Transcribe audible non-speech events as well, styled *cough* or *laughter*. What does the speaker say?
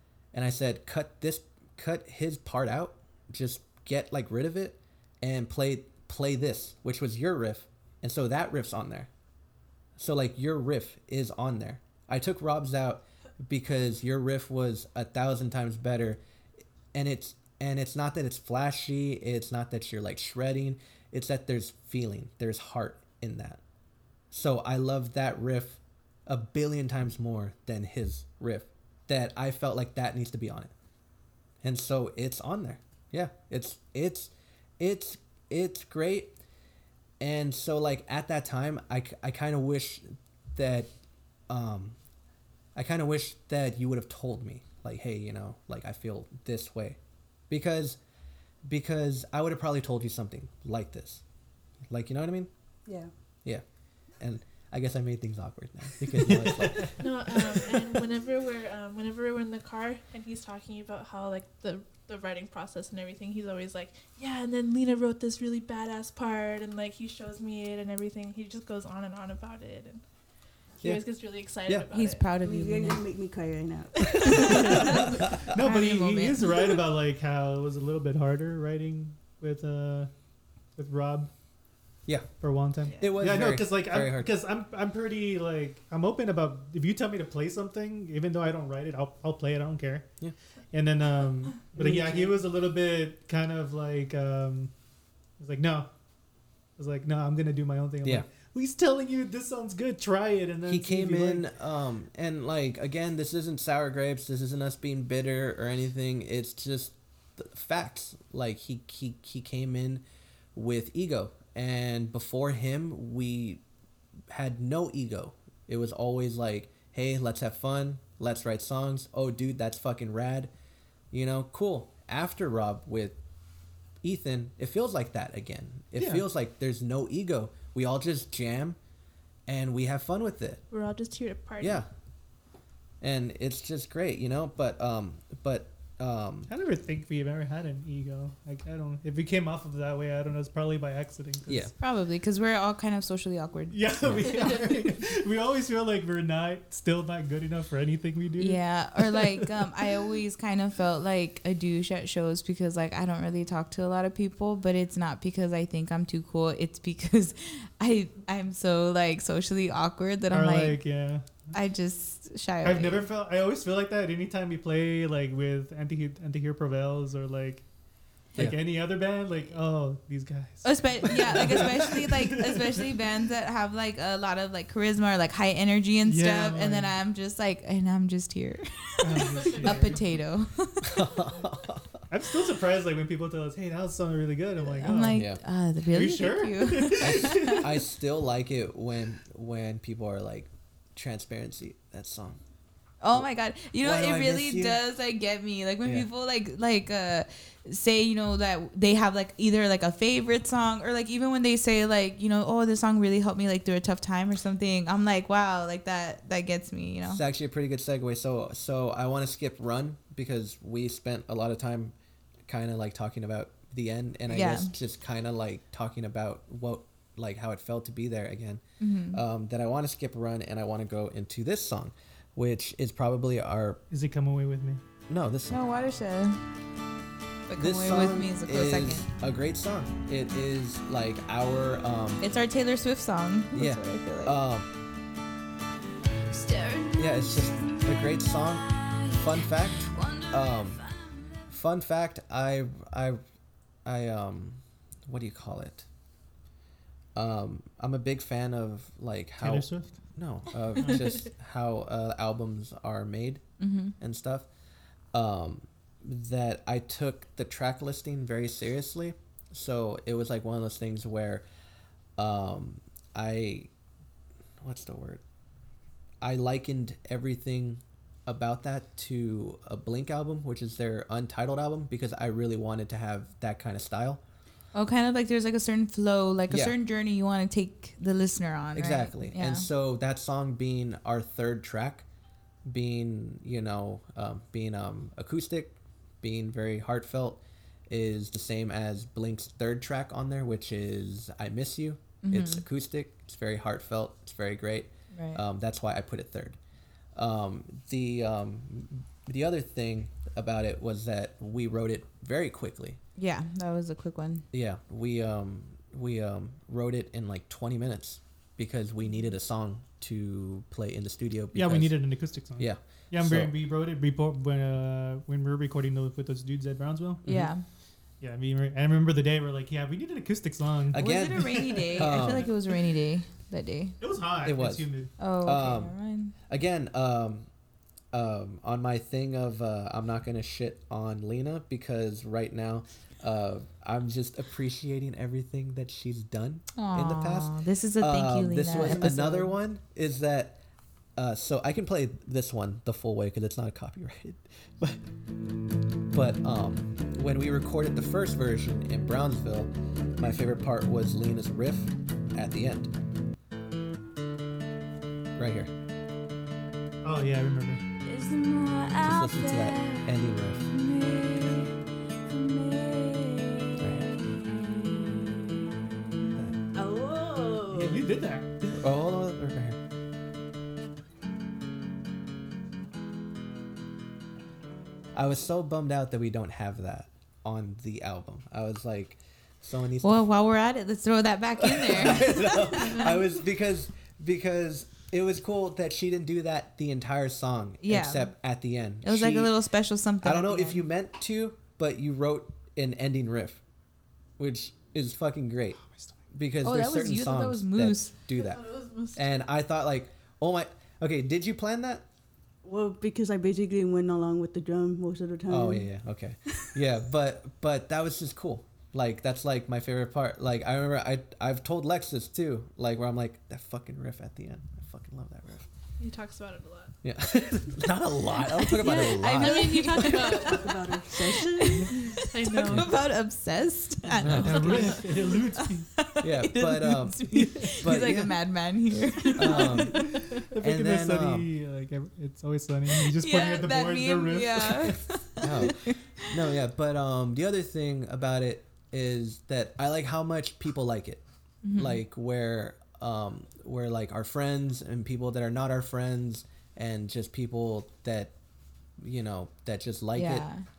and I said, "Cut this, cut his part out. Just get like rid of it, and play play this, which was your riff, and so that riff's on there. So like your riff is on there. I took Rob's out because your riff was a thousand times better, and it's and it's not that it's flashy. It's not that you're like shredding. It's that there's feeling, there's heart in that. So I love that riff a billion times more than his riff. That I felt like that needs to be on it. And so it's on there. Yeah, it's it's it's it's great. And so like at that time I, I kind of wish that um I kind of wish that you would have told me like hey, you know, like I feel this way. Because because I would have probably told you something like this. Like, you know what I mean? Yeah. Yeah. And I guess I made things awkward now because now like, *laughs* no, um, and whenever we're um, whenever we're in the car and he's talking about how like the the writing process and everything, he's always like, yeah, and then Lina wrote this really badass part, and like he shows me it and everything. He just goes on and on about it, and he Yeah. always gets really excited Yeah. about He's it. proud of you. You're gonna make me cry right now. *laughs* *laughs* No, but he, he moment. is right about *laughs* like how it was a little bit harder writing with uh with Rob yeah, for a long time. it was yeah, no, very, because like very I'm hard. because I'm I'm pretty like I'm open about if you tell me to play something, even though I don't write it, I'll I'll play it. I don't care. Yeah. And then um, but yeah, he was a little bit kind of like um, I was like no, I was like no, I'm gonna do my own thing. I'm Yeah. like, well, he's telling you this sounds good. Try it, and then he came in like- um and like again this isn't sour grapes this isn't us being bitter or anything it's just facts. Like he he he came in with ego and before him we had no ego. It was always like hey let's have fun let's write songs. Oh dude that's fucking rad. You know cool. After rob with ethan it feels like that again. It Yeah. feels like there's no ego we all just jam and we have fun with it We're all just here to party. yeah. And it's just great, you know, but um but um, I never think we've ever had an ego. Like I don't. If we came off of that way, I don't know. It's probably by accident. 'cause- yeah. Probably because we're all kind of socially awkward. Yeah, we, are. *laughs* we always feel like we're not still not good enough for anything we do. Yeah, or like um, I always kind of felt like a douche at shows because like I don't really talk to a lot of people, but it's not because I think I'm too cool. It's because *laughs* I I'm so like socially awkward that Or I'm like, like, yeah. I just shy away. I've never felt. I always feel like that anytime we play like with anti anti hero prevails or like like Yeah. any other band. Like oh these guys. Espe- yeah, like *laughs* especially like especially bands that have like a lot of like charisma or like high energy and Yeah, stuff, and then I'm just like, and I'm just here, I'm just *laughs* a potato. *laughs* I'm still surprised like when people tell us, "Hey, that was something really good." I'm like, I'm oh. like, Yeah. uh, really? you sure? Thank you. I, I still like it when when people are like transparency that song Oh my god! You know Why it I really you? does like get me. Like when Yeah. people like like uh say you know that they have like either like a favorite song or like even when they say like you know oh this song really helped me like through a tough time or something. I'm like wow like that that gets me. You know. it's actually a pretty good segue so so i want to skip run because we spent a lot of time kind of like talking about the end and i Yeah. guess just kind of like talking about what like how it felt to be there again Mm-hmm. um, that i want to skip a run and i want to go into this song which is probably our Is it come away with me? no this song No watershed. But come this away song with me is a close second. a great song it is like our um It's our Taylor Swift song. That's Yeah. what I feel like. um yeah it's just a great song fun fact um fun fact i i i um what do you call it um i'm a big fan of like how Taylor Swift. no of *laughs* just how uh, albums are made mm-hmm. and stuff. Um that i took the track listing very seriously. So it was like one of those things where um i what's the word? I likened everything about that to a blink album which is their untitled album because i really wanted to have that kind of style Oh, kind of like there's like a certain flow, like a Yeah. certain journey you want to take the listener on. right? exactly Yeah. and so that song being our third track being you know um, being um, acoustic being very heartfelt is the same as blink's third track on there which is i miss you it's acoustic it's very heartfelt it's very great Right. um, that's why i put it third um, the um, the other thing about it was that we wrote it very quickly yeah, that was a quick one. yeah, we um we um wrote it in like 20 minutes because we needed a song to play in the studio. Yeah, we needed an acoustic song. Yeah, Yeah, So- we wrote it report when uh, when we were recording those with those dudes at Brownsville. Yeah. Yeah, I mean, I remember the day we're like, yeah, we need an acoustic song. Again, was it a rainy day? *laughs* I um, feel like it was a rainy day that day. it was hot. It was. It's humid. Oh, okay, um, again, um, um, on my thing of uh, I'm not gonna shit on Lina because right now, uh, I'm just appreciating everything that she's done in the past. This is a thank you, Um, Lina. This was episode. another one. Is that uh, so? I can play this one the full way because it's not copyrighted. *laughs* But but um, when we recorded the first version in Brownsville, my favorite part was Lina's riff at the end. Right here. Oh yeah, I remember. Just listen to that ending riff. Did that. Oh, hold on, right here. I was so bummed out that we don't have that on the album. I was like, someone needs. Well, while we're at it, let's throw that back in there. *laughs* to I was because because it was cool that she didn't do that the entire song Yeah. except at the end. It was like a little special something. I don't know if end. you meant to, but you wrote an ending riff, which is fucking great oh, because Oh, there's that was certain you? Songs *laughs* oh, that was Moose. do that. And I thought like, oh my, okay, did you plan that? Well, because I basically went along with the drum most of the time. Oh yeah, yeah, okay, *laughs* yeah, but but that was just cool. Like that's like my favorite part. Like I remember I I've told Lexus too. Like where I'm like that fucking riff at the end. I fucking love that riff. He talks about it a lot. Yeah, *laughs* not a lot. I don't talk about it a lot. I mean, he talks *laughs* about. Talk about obsession. I Talk know. about obsessed. *laughs* I know. That riff, it eludes me. yeah, but um, He's but like yeah. a madman here. um, and then sunny, like it's always sunny. He's just pointing at the that boards, the meme, riff. yeah. no, no, yeah. But um, the other thing about it is that I like how much people like it. Mm-hmm. Like where um, where like our friends and people that are not our friends and just people that you know that just like it,